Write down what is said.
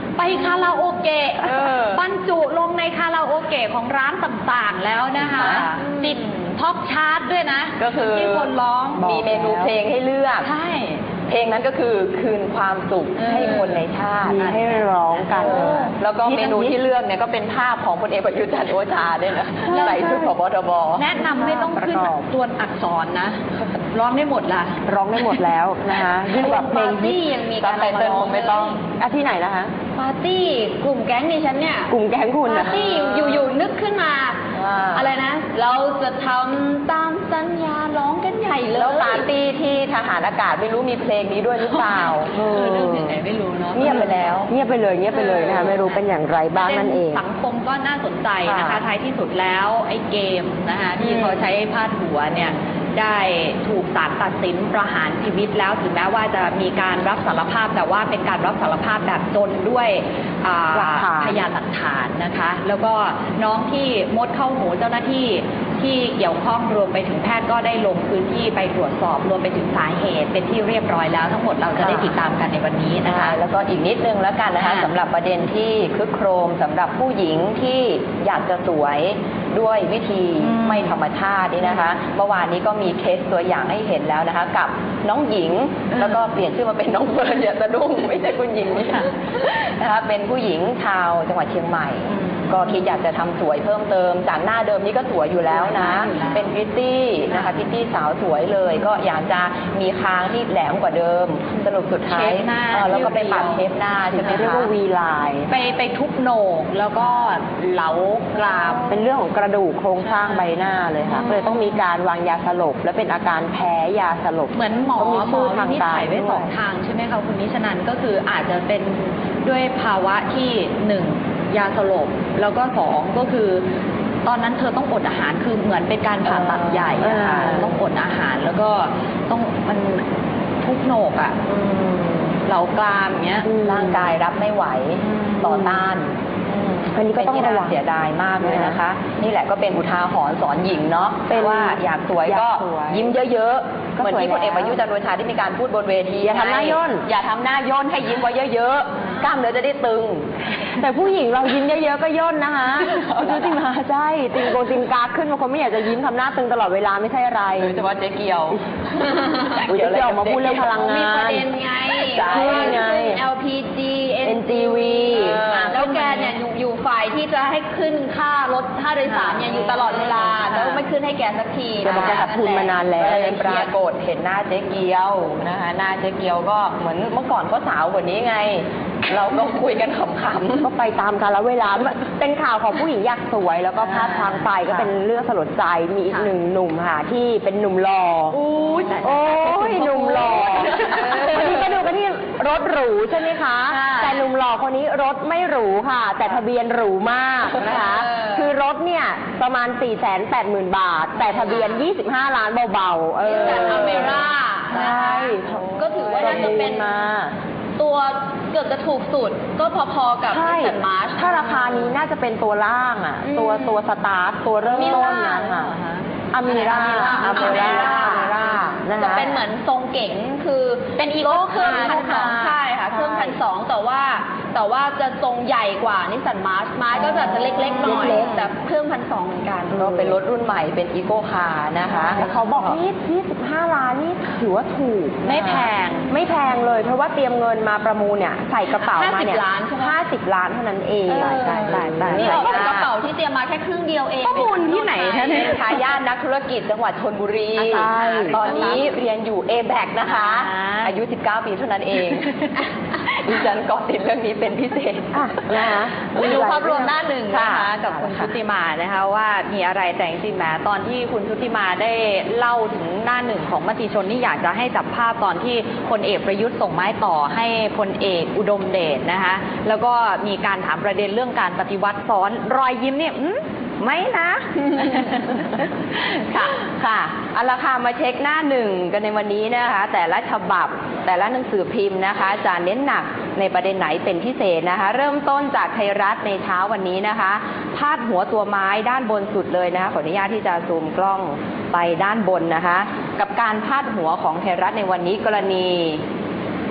ไปคาราโอเกะเออบรรจุลงในคาราโอเกะของร้านต่างๆแล้วนะคะค่ะติดท็อปชาร์ตด้วยนะ ก็คือที่คนร้องมีเมนูเพลงให้เลือกใช่ เพลงนั้นก็คือคืนความสุขเออให้คนในชาติมีให้ร้องกันเออแล้วก็เมนูที่เลือกเนี่ยก็เป็นภาพของพลเอกประยุทธ์จันทร์โอชาด้วยนะใส่ชุดผบทบแนะนำไม่ต้องขึ้นประกอบตัวอักษรนะ ร้องได้หมดล่ะร้องได้หมดแล้วนะคะยิ่งกว่าเพลงปาร์ตี้ยังมีซักาบรไตเติ้ลคงไม่ต้องอะที่ไหนนะคะปาร์ตี้กลุ่มแก๊งดิฉันเนี่ยกลุ่มแก๊งคุณปานะร์ตี้อยู่อยู่ๆนึกขึ้นมาว่าอะไรนะ เราจะทำตามสัญญาร้องกันใหญ่เลยแล้วปาร์ตี้ ที่ททหารอากาศไม่รู้มีเพลงนี้ด้วยหรือเปล่าเออเรื่องถึงไหนไม่รู้เนาะเงียบไปแล้ว เงียบไปเลยเงียบไปเลยนะคะไม่รู้เป็นอย่างไรบ้างนั่นเอง สังคมก็น่าสนใจนะคะค่ะท้ายที่สุดแล้วไอ้เกมนะคะที่อืมเขาใช้พาดหัวเนี่ยได้ถูกศาลตัดสินประหารชีวิตแล้วถึงแม้ว่าจะมีการรับสารภาพแต่ว่าเป็นการรับสารภาพแบบจนด้วยอ่าหลักฐานพยานหลักฐานนะคะ แล้วก็น้องที่มดเข้าหูเจ้าหน้าที่ ที่เกี่ยวข้องรวมไปถึงแพทย์ก็ได้ลงพื้นที่ไปตรวจสอบรวมไปถึงสาเหตุ เป็นที่เรียบร้อยแล้วทั้งหมดเราจะได้ติดตามกันในวันนี้นะคะ แล้วก็อีกนิดนึงแล้วกันนะคะค่ะสำหรับประเด็นที่คึกโครมสำหรับผู้หญิงที่อยากจะสวยด้วยวิธีอืมไม่ธรรมชาตินี่นะคะเมื่อวานนี้ก็มีเคสตัวอย่างให้เห็นแล้วนะคะ กับน้องหญิงอืมแล้วก็เปลี่ยนชื่อมาเป็นน้องเฟิร์นอย่าสะดุ้งไม่ใช่คุณหญิงนี่ค่ะนะคะเป็นผู้หญิงชาวจังหวัดเชียงใหม่อืม ก็คิดอยากจะทำสวยเพิ่มเติม จากหน้าเดิมนี่ก็สวยอยู่แล้วนะสวยอยู่แล้วเป็นพริตตี้นะคะพริตตี้สาวสวยเลย ก็อยากจะมีคางที่แหลมกว่าเดิม สรุปสุดท้ายเชฟหน้าเออแล้วก็ไปเรียวๆปัดเทปหน้าใช่ไหมเรียกคะว่าวีไลน์ไปไปทุบโหนกแล้วก็เหลากรามเป็นเรื่องของกระดูกโครงสร้างใบหน้าเลยค่ะอืมก็เลยต้องมีการวางยาสลบ และเป็นอาการแพ้ยาสลบเหมือนหมอต้องมีหมชื่ออทางวินิจการฉัยไว้ด้วยสองทางใช่ไหมคะคุณนิชนันก็คืออาจจะเป็นด้วยภาวะที่หนึ่ง ยาสลบ แล้วก็สองก็คือ ตอนนั้นเธอต้องอดอาหารคือเหมือนเป็นการผ่าตัดใหญ่อะค่ะเออ ต้องอดอาหารแล้วก็ต้องมันทุกโหนกอะเหลากรามอย่างเงี้ย ร่างกายรับไม่ไหวอืมต่อต้าน อันนี้ก็ต้องเป็นที่ระวังน่าเสียดายมากเลยนะคะ นี่แหละก็เป็นอุทาหรณ์สอนหญิงเนาะเป็นว่าอยากสวยอยากก็สวยยิ้มเยอะๆ ก็เหมือนที่สพวยลเอกแล้วประยุทธ์จันทร์โอชาได้มีการพูดบนเวทีอย่าทำหน้าย่นอย่าทำหน้าย่นให้ยิ้มไว้เยอะๆ กล้ามเนื้อจะได้ตึง แต่ผู้หญิงเรายิ้มเยอะๆก็ย่นนะคะเอาเหรอดูจริงมาใช่ติงโกงติงกาขึ้นบางคนไม่อยากจะยิ้มทำหน้าตึงตลอดเวลาไม่ใช่อะไรโดยเฉพาะเจ๊เกียวอุ๊ยเจ๊เกียวออกมาพูดเรื่องพลังงานมีประเด็นไงใช่ว่าไงขึ้น LPG NGV เออแล้วแกเนี่ยอยู่อยู่ฝ่ายที่จะให้ขึ้นค่ารถค่าโดยสารเนี่ยอยู่ตลอดเวลาแล้วไม่ขึ้นให้แกสักทีแกบอกแกขาดทุนมานานแล้วก็เลยปรากฏเห็นหน้าเจ๊เกียวนะคะหน้าเจ๊เกียวก็เหมือนเมื่อก่อนก็สาวกว่านี้ไง เราก็คุยกันขำๆ ก็ไปตามกาลเวลา เป็นข่าวของผู้หญิงอยากสวย แล้วก็พลาดทางไปก็เป็นเรื่องสลดใจมีอีกหนึ่งหนุ่มค่ะที่เป็นหนุ่มหล่อออู้แต่โอ้ยหนุ่มหล่อวันนี้ก็ดูกันที่รถหรูใช่ไหมคะค่ะแต่หนุ่มหล่อคนนี้รถไม่หรูค่ะ แต่ทะเบียนหรูมากนะคะเออคือรถเนี่ยประมาณ 4 8 0 0 0 0 บาท แต่ทะเบียน 25 ล้านเบาๆ เออแต่อเมร่าใช่ก็ถือว่าน่าจะเป็นมาตัว เกือบจะถูกสุด ก็พอๆกับใช่นิสสันมาร์ช ถ้าราคานี้น่าจะเป็นตัวล่างอะ อืม ตัวตัวสตาร์ทตัวเริ่มมิต้ล่านนะคะ อามิราอาอามิมิราราอามิรานะจะคะ เป็นเหมือนทรงเก๋งคือเป็นอีรโก้ถเครื่องคาร์พันสองค่ะ ใช่ค่ะเครื่องใช่พันสองแต่ว่า แต่ว่าจะทรงใหญ่กว่านิสสันมาร์ชมาร์ชก็จะจะเล็กๆหน่อยเล็กๆ แต่เครื่องพันสองเหมือนกัน ก็เป็นรถรุ่นใหม่เป็นอีโก้คาร์นะคะแต่เขาบอกนี่ที่15ล้านนี่ถือว่าถูกนะคะไม่แพง ไม่แพงเลยเพราะว่าเตรียมเงินมาประมูลเนี่ยใส่กระเป๋ามาเนี่ย50ล้านใช่ไหม 50 ล้านเท่านั้นเองเออใช่ใช่ใช่นี่ใช่ออกจากกระเป๋าที่เตรียมมาแค่ครึ่งเดียวเองข้อมูลที่ไหนคะเนี่ยเป็นทายาทนักธุรกิจจังหวัดชนบุรีใช่ตอนนี้เรียนอยู่ a b a c นะคะ อ่า อายุ 19 ปีเท่านั้นเองดิฉันเกาะติดเรื่องนี้เป็นพิเศษอะนะคะไปดูภาพรวมหน้าหนึ่งนะคะค่ะกับคุณชุติมานะคะว่ามีอะไรแต่จริงๆแหมตอนที่คุณชุติมาได้เล่าถึงหน้าหนึ่งของมติชนนี่อยากจะให้จับภาพตอนที่พลเอกประยุทธ์ส่งไม้ต่อให้พลเอกอุดมเดชนะคะแล้วก็มีการถามประเด็นเรื่องการปฏิวัติซ้อนรอยยิ้มเนี่ยอืมไม่นะ ค่ะ ค่ะเอาละค่ะมาเช็คหน้าหนึ่งกันในวันนี้นะคะ แต่ละฉบับแต่ละหนังสือพิมพ์นะคะ จะเน้นหนัก ในประเด็นไหนเป็นพิเศษนะคะ เริ่มต้นจากไทยรัฐในเช้าวันนี้นะคะ พาดหัวตัวไม้ด้านบนสุดเลยนะคะขออนุญาตที่จะซูมกล้องไปด้านบนนะคะ กับการพาดหัวของไทยรัฐในวันนี้กรณี